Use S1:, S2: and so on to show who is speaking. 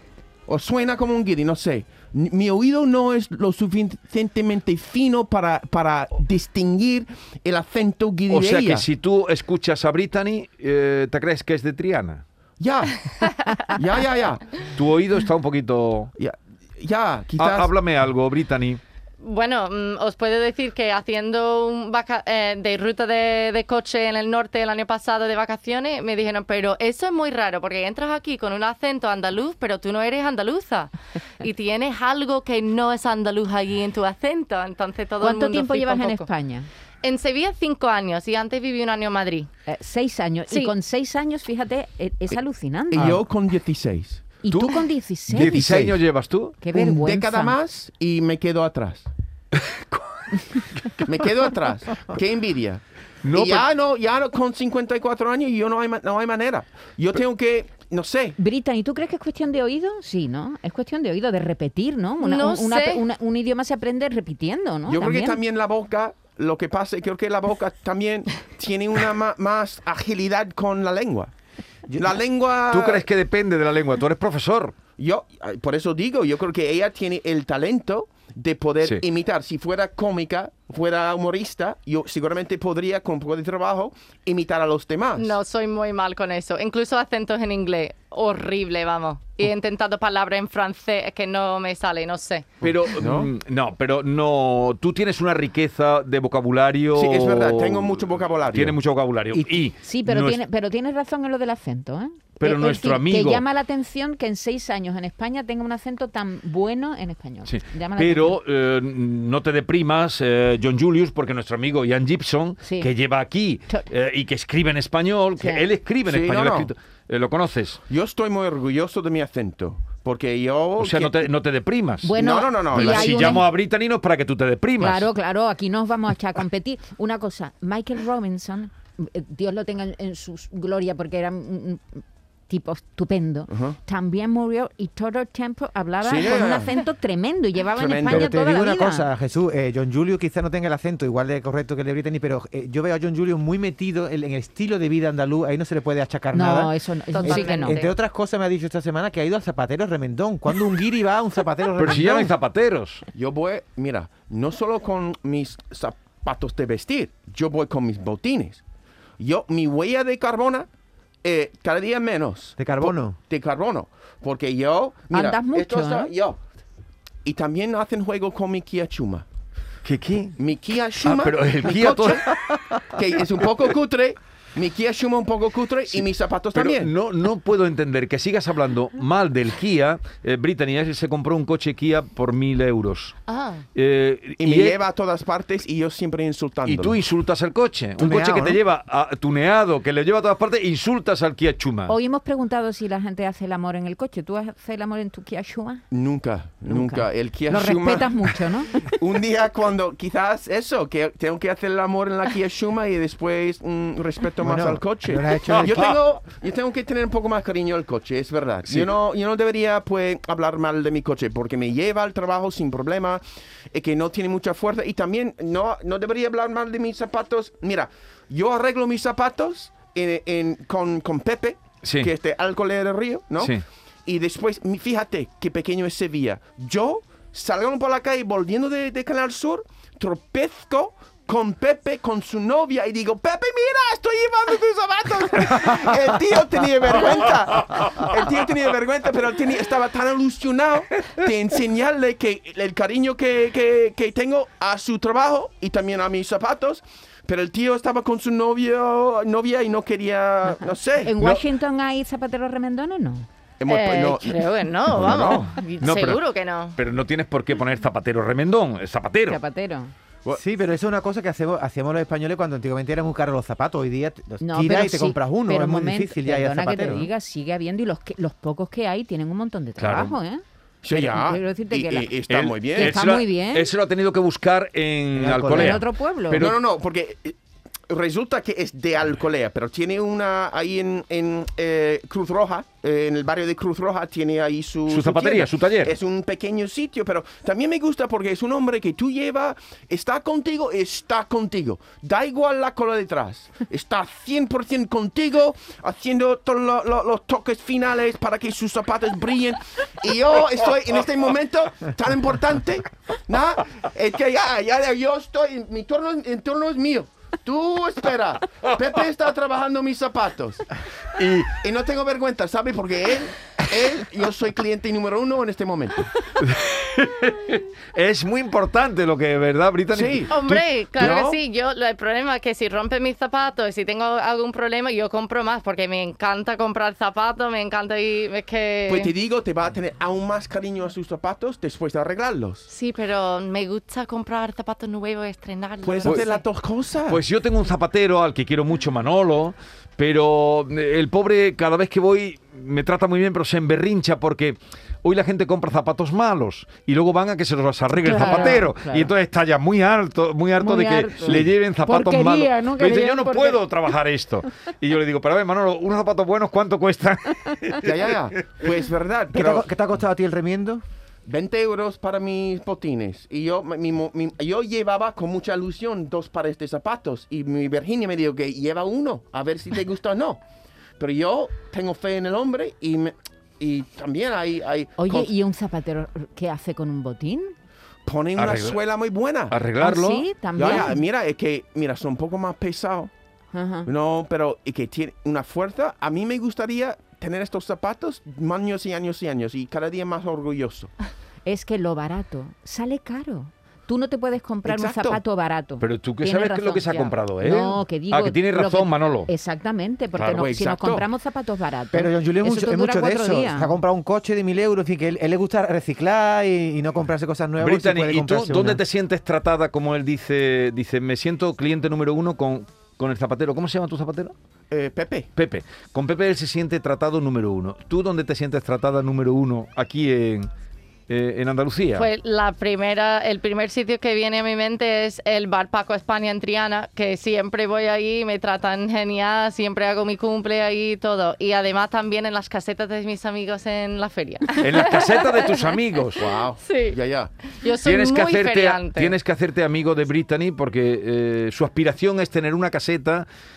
S1: O suena como un guiri, no sé. N- Mi oído no es lo suficientemente fino para, para distinguir el acento guiri.
S2: O sea
S1: de ella.
S2: que si tú escuchas a Brittany, eh, ¿te crees que es de Triana?
S1: Ya, ya, ya, ya.
S2: Tu oído está un poquito...
S1: Ya, ya, quizás.
S2: Ah, háblame algo, Brittany.
S3: Bueno, mm, os puedo decir que haciendo un vaca- eh, de ruta de, de coche en el norte el año pasado de vacaciones, me dijeron, pero eso es muy raro, porque entras aquí con un acento andaluz, pero tú no eres andaluza. Y tienes algo que no es andaluz allí en tu acento. Entonces todo el
S4: ¿Cuánto
S3: mundo
S4: tiempo
S3: flipa
S4: llevas
S3: un
S4: en
S3: poco.
S4: España?
S3: En Sevilla cinco años y antes viví un año en Madrid.
S4: Eh, seis años. Y
S3: Sí.
S4: con seis años, fíjate, e- es,
S2: Eh,
S4: alucinante.
S1: Y
S2: Ah.
S1: yo con 16.
S4: y tú,
S2: ¿tú?
S4: con 16.
S2: 16 años llevas tú.
S4: Qué
S1: Un
S4: vergüenza.
S1: década más y me quedo atrás. me quedo atrás. Qué envidia.
S2: No,
S1: y ya no, ya no, con 54 años yo no hay, ma- no hay manera. Yo tengo que, no sé.
S4: Brittany, ¿tú crees que es cuestión de oído? Sí, ¿no? Es cuestión de oído, de repetir, ¿no?
S3: No
S4: un,
S3: sé.
S4: una- un idioma se aprende repitiendo, ¿no?
S1: Yo creo que también la boca, lo que pasa, creo que la boca también tiene una ma- más agilidad con la lengua. la lengua...
S2: ¿Tú crees que depende de la lengua? Tú eres profesor.
S1: Yo, eh, por eso digo, yo creo que ella tiene el talento de poder
S2: Sí.
S1: imitar. Si fuera cómica, fuera humorista, yo seguramente podría, con un poco de trabajo, imitar a los demás.
S3: No, soy muy mal con eso. Incluso acentos en inglés, horrible, vamos. Y he intentado palabras en francés que no me sale, no sé.
S2: Pero
S1: ¿No?
S2: mm, no, pero no. Tú tienes una riqueza de vocabulario.
S1: Sí, es verdad, tengo mucho vocabulario.
S2: Tienes mucho vocabulario. Y,
S4: Sí, pero,
S2: nues-
S4: tiene, pero tienes razón en lo del acento, ¿eh?
S2: Pero
S4: Es
S2: nuestro
S4: decir,
S2: amigo-
S4: Que llama la atención que en seis años en España tenga un acento tan bueno en español.
S2: sí.
S4: Llama la
S2: Pero
S4: atención.
S2: eh, no te deprimas, eh, John Julius, porque nuestro amigo Ian Gibson,
S4: Sí.
S2: que lleva aquí
S4: To-
S2: eh, y que escribe en español, que
S4: Sí.
S2: él escribe en
S1: Sí,
S2: español,
S1: no, no.
S2: ha escrito- eh, ¿lo conoces?
S1: Yo estoy muy orgulloso de mi acento, porque yo...
S2: O sea, no te, no te deprimas.
S4: Bueno,
S1: No, no, no, no,
S4: y
S2: Pero
S1: hay
S2: si
S4: una-
S2: llamo a Brittany no es para que tú te deprimas.
S4: Claro, claro, aquí nos vamos a echar a competir. Una cosa, Michael Robinson, eh, Dios lo tenga en, en su gloria porque era un un tipo estupendo, también murió y todo el tiempo hablaba
S1: Sí.
S4: con un acento tremendo y llevaba
S1: Tremendo.
S4: en España
S5: Pero te
S4: toda
S5: digo
S4: la
S5: una
S4: vida.
S5: cosa, Jesús. eh, John Julio quizá no tenga el acento igual de correcto que el de Brittany, pero eh, yo veo a John Julio muy metido en, en el estilo de vida andaluz. Ahí no se le puede achacar
S4: No,
S5: nada.
S4: eso no, eso sí
S3: Totalmente.
S4: que no.
S5: Entre otras cosas, me ha dicho esta semana que ha ido a Zapatero Remendón. Cuando un guiri va a un Zapatero Remendón?
S2: Pero si ya no hay zapateros.
S1: Yo voy, mira, no solo con mis zapatos de vestir, yo voy con mis botines. Yo, mi huella de carbona, eh, cada día menos.
S5: ¿De carbono?
S1: Po- de carbono. Porque yo, mira,
S4: Andas mucho, ¿eh?
S1: esto está-
S4: ¿no?
S1: yo. Y también hacen juego con mi Kia Chuma.
S2: ¿Qué qué?
S1: Mi Kia
S2: Ah,
S1: Chuma,
S2: pero el
S1: mi
S2: Kia
S1: coche,
S2: todo-
S1: que es un poco cutre, mi Kia Chuma un poco cutre y mis zapatos
S2: Pero
S1: también.
S2: no, no puedo entender que sigas hablando mal del Kia. Eh, Brittany ayer se compró un coche Kia por mil euros.
S3: Ah.
S2: Eh,
S1: y me
S2: él-
S1: lleva a todas partes y yo siempre insultando.
S2: y tú insultas al coche. Un
S5: Tuneado,
S2: coche que te
S5: ¿no?
S2: lleva a- tuneado, que le lleva a todas partes, insultas al Kia Chuma.
S4: Hoy hemos preguntado si la gente hace el amor en el coche. ¿Tú haces el amor en tu Kia Shuma?
S1: Nunca, nunca. El Kia
S4: Lo
S1: Shuma-
S4: respetas mucho, ¿no?
S1: un día cuando quizás eso, que tengo que hacer el amor en la Kia Shuma y después mm, respeto más
S5: Bueno,
S1: al coche.
S5: no la he hecho-
S1: yo, tengo, yo tengo que tener un poco más cariño al coche, es verdad. Yo, no, yo no debería pues, hablar mal de mi coche porque me lleva al trabajo sin problema, eh, que no tiene mucha fuerza y también no, no debería hablar mal de mis zapatos. Mira, yo arreglo mis zapatos en- en- con, con Pepe,
S2: Sí.
S1: que es de Alcolea del Río, ¿no?
S2: Sí.
S1: Y después, mi- fíjate qué pequeño es Sevilla. Yo salgo por la calle volviendo de, de Canal Sur, tropezco con Pepe, con su novia, y digo, Pepe, mira, estoy llevando tus zapatos. El tío tenía vergüenza. El tío tenía vergüenza, pero tenía- estaba tan ilusionado de enseñarle que el cariño que, que- que tengo a su trabajo y también a mis zapatos. Pero el tío estaba con su novio, novia y no quería, no sé.
S4: ¿En
S1: No-
S4: Washington hay zapateros remendones o no?
S1: hemos-
S3: Eh,
S1: no-
S3: Creo que no, vamos.
S2: No, pero-
S3: Seguro que no.
S2: Pero no tienes por qué poner zapatero remendón, es zapatero.
S4: Zapatero.
S5: Sí, pero eso es una cosa que hacemos, hacíamos los españoles cuando antiguamente era muy caro los zapatos. Hoy día te- los
S4: No,
S5: tiras
S4: pero
S5: y te
S4: sí,
S5: compras uno.
S4: pero
S5: Es
S4: un
S5: muy
S4: momento,
S5: difícil ya ir al
S4: perdona que
S5: zapatero.
S4: te diga, sigue habiendo y los, que, los pocos que hay tienen un montón de
S2: Claro.
S4: trabajo, ¿eh?
S1: Sí,
S4: Pero
S1: ya.
S4: quiero decirte
S1: Y-
S4: que la-
S1: y- y está
S2: Él-
S1: muy bien.
S2: él
S4: Está
S2: se lo ha-
S4: muy bien.
S2: Él se lo ha tenido que buscar en
S5: En Alcolea.
S2: Alcolea.
S4: En otro pueblo.
S2: Pero-
S1: no, no, no, porque eh, resulta que es de Alcolea, pero tiene una ahí en, en, eh, Cruz Roja, eh, en el barrio de Cruz Roja, tiene ahí su...
S2: Su zapatería,
S1: tienda.
S2: su taller.
S1: Es un pequeño sitio, pero también me gusta porque es un hombre que tú llevas, está contigo, está contigo. Da igual la cola detrás. Está 100% contigo, haciendo todos lo- lo- los toques finales para que sus zapatos brillen. Y yo estoy en este momento tan importante, nada, es que ya, ya yo estoy, mi turno, el turno es mío. Tú espera, Pepe está trabajando mis zapatos. Y, y no tengo vergüenza, ¿sabes? Porque él, él, yo soy cliente número uno en este momento.
S2: Es muy importante lo que, ¿verdad, Brittany?
S1: Sí.
S3: Hombre, claro
S1: ¿no?
S3: que sí. Yo, lo- el problema es que si rompe mis zapatos y si tengo algún problema, yo compro más porque me encanta comprar zapatos, me encanta y es que...
S1: Pues te digo, te va a tener aún más cariño a sus zapatos después de arreglarlos.
S3: Sí, pero me gusta comprar zapatos nuevos y estrenarlos.
S1: Puedes
S3: no
S1: hacer
S3: sé.
S1: las dos cosas.
S2: Pues yo tengo un zapatero al que quiero mucho, Manolo, pero eh, el pobre cada vez que voy me trata muy bien, pero se emberrincha porque hoy la gente compra zapatos malos y luego van a que se los arregle el
S4: Claro,
S2: zapatero
S4: claro.
S2: y entonces está ya muy harto, muy harto
S4: Muy
S2: de que
S4: harto.
S2: le lleven zapatos
S4: Porquería,
S2: malos.
S4: ¿no?
S2: Me
S4: Que le
S2: dice, yo
S4: lleven
S2: no
S4: porquería".
S2: puedo trabajar esto. Y yo le digo, pero a ver, Manolo, unos zapatos buenos, ¿cuánto cuestan?
S1: Ya, ya, ya. Pues verdad,
S5: ¿Qué, te
S1: pero
S5: ha, qué te ha costado a ti el remiendo?
S1: 20 euros para mis botines. Y yo, mi- mi- mi- yo llevaba con mucha ilusión dos pares de zapatos. Y mi Virginia me dijo que lleva uno, a ver si te gusta o no. Pero yo tengo fe en el hombre y, me- y también hay... hay
S4: Oye,
S1: cos-
S4: ¿y un zapatero qué hace con un botín?
S1: ponen una
S2: Arregla-
S1: suela muy buena.
S2: Arreglarlo.
S4: ¿Ah, sí? También.
S1: Ya, ya, mira, es que, mira, son un poco más pesados.
S4: Ajá.
S1: No, pero y que tiene una fuerza. A mí me gustaría tener estos zapatos años y años y años y cada día más orgulloso.
S4: Es que lo barato sale caro. Tú no te puedes comprar un
S1: Exacto.
S4: zapato barato.
S2: Pero tú que
S4: Tienes
S2: sabes que es lo que se ha
S4: ya.
S2: comprado, ¿eh?
S4: No, que digo.
S2: Ah, que tienes
S4: lo
S2: razón, Manolo.
S4: Exactamente, porque
S2: Claro,
S4: no- si nos
S1: exacto.
S4: compramos zapatos baratos.
S5: Pero John Julio es
S4: eso
S5: mucho,
S4: te
S5: es
S4: dura
S5: mucho de
S4: cuatro
S5: eso. Se
S4: días.
S5: ha comprado un coche de mil euros, en fin, que él, él le gusta reciclar y, y no comprarse cosas nuevas. y se
S2: Brittany,
S5: puede
S2: ¿y tú
S5: comprarse
S2: dónde
S5: una.
S2: te sientes tratada, como él dice, dice, me siento cliente número uno con, con el zapatero? ¿Cómo se llama tu zapatero?
S1: Eh, Pepe,
S2: Pepe. Con Pepe él se siente tratado número uno. ¿Tú dónde te sientes tratada número uno aquí en, eh, en Andalucía?
S3: Pues la primera, el primer sitio que viene a mi mente es el Bar Paco España en Triana, que siempre voy ahí, me tratan genial, siempre hago mi cumple ahí y todo. Y además también en las casetas de mis amigos en la feria.
S2: En las casetas de tus amigos.
S1: wow.
S3: Sí.
S1: Ya, ya.
S3: Yo soy
S2: Tienes
S3: muy
S2: que, hacerte, a-
S3: feriante.
S2: tienes que hacerte amigo de Brittany porque eh, su aspiración es tener una caseta.